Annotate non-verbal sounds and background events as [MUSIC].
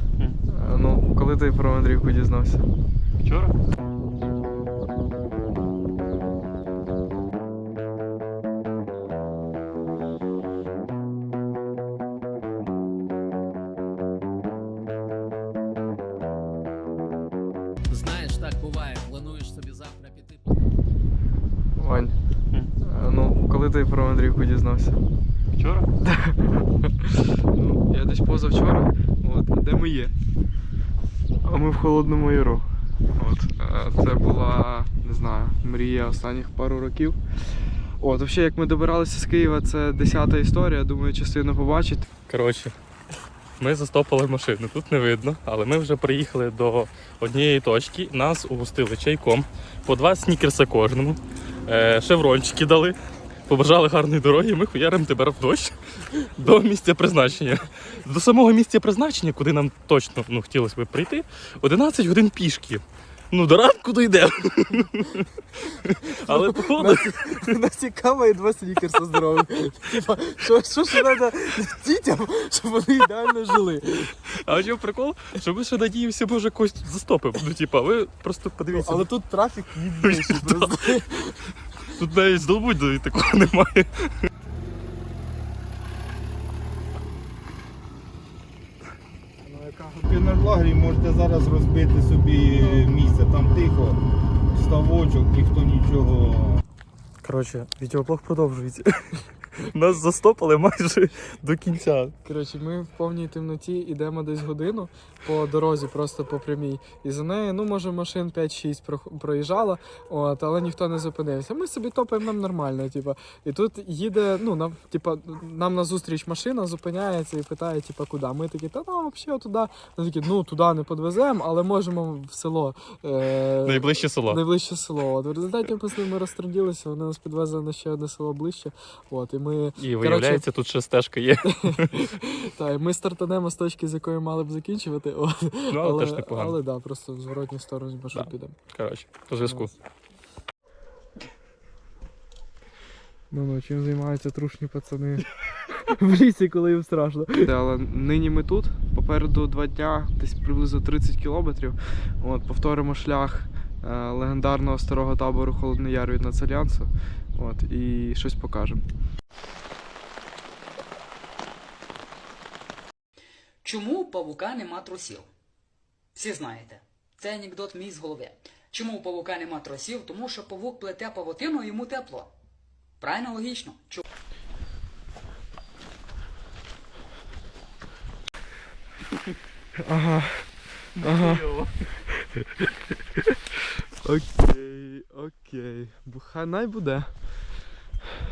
а ну коли ти про мандрівку дізнався? Вчора? Знаєш, так буває. Плануєш собі завтра піти. Вань, ну коли ти про мандрівку дізнався? Вчора? [LAUGHS] Ну, я десь позавчора, ми є. А ми в Холодному Яру. От, е, це була, не знаю, мрія останніх пару років. От, взагалі, як ми добиралися з Києва, це десята історія, думаю, частину побачить. Коротше, ми застопили машину. Тут не видно, але ми вже приїхали до однієї точки. Нас угостили чайком, по два снікерса кожному, е, шеврончики дали. Побажали гарної дороги, ми хуяримо тепер в дощ до місця призначення. До самого місця призначення, куди нам точно ну, хотілося б прийти, 11 годин пішки. Ну, до ранку дійдемо. Але походу. Нас цікаво і два снікерса здорові. Типа, що, що ж треба дітям, щоб вони ідеально жили? А чому прикол? Що ми ще надіємося, може когось тут застопимо. Ну, типа, ви просто подивіться. Але тут трафік відбільший. [LAUGHS] Тут навіть здобуть такого немає. В лагері можете зараз розбити собі місце, там тихо, ставочок, ніхто нічого. Коротше, відеоблог продовжується. Нас застопали майже до кінця. Коротше, ми в повній темноті йдемо десь годину по дорозі, просто по прямій. І за нею, ну, може, машин 5-6 прох- проїжджало, от, але ніхто не зупинився. Ми собі топаємо нам нормально, типа. І тут їде, ну, нам, типа, нам назустріч машина зупиняється і питає, типа, куди. Ми такі, та ну, взагалі туди. Вони такі, ну, туди не подвеземо, але можемо в село. Е- Найближче село. Найближче село. От, в результаті ми з ними розтранділися, вони нас підвезли на ще одне село ближче. От, і ми І виявляється, тут ще стежка є. [LAUGHS] та, і ми стартанемо з точки, з якої мали б закінчувати. О, Ну, але теж непогано. Але да, просто в зворотню сторону Да. підемо. Коротше, по зв'язку. Ну ну, чим займаються трушні пацани [LAUGHS] в лісі, коли їм страшно. Але нині ми тут. Попереду два дня, десь приблизно 30 кілометрів. От, повторимо шлях легендарного старого табору Холодний Яр від Нацальянсу. От, і щось покажемо. Чому у павука нема трусів? Всі знаєте. Це анекдот мій з голови. Чому у павука нема трусів? Тому що павук плете павутину, йому тепло. Правильно логічно. Чому? Ага. Ага. Окей, окей. Бухай най буде.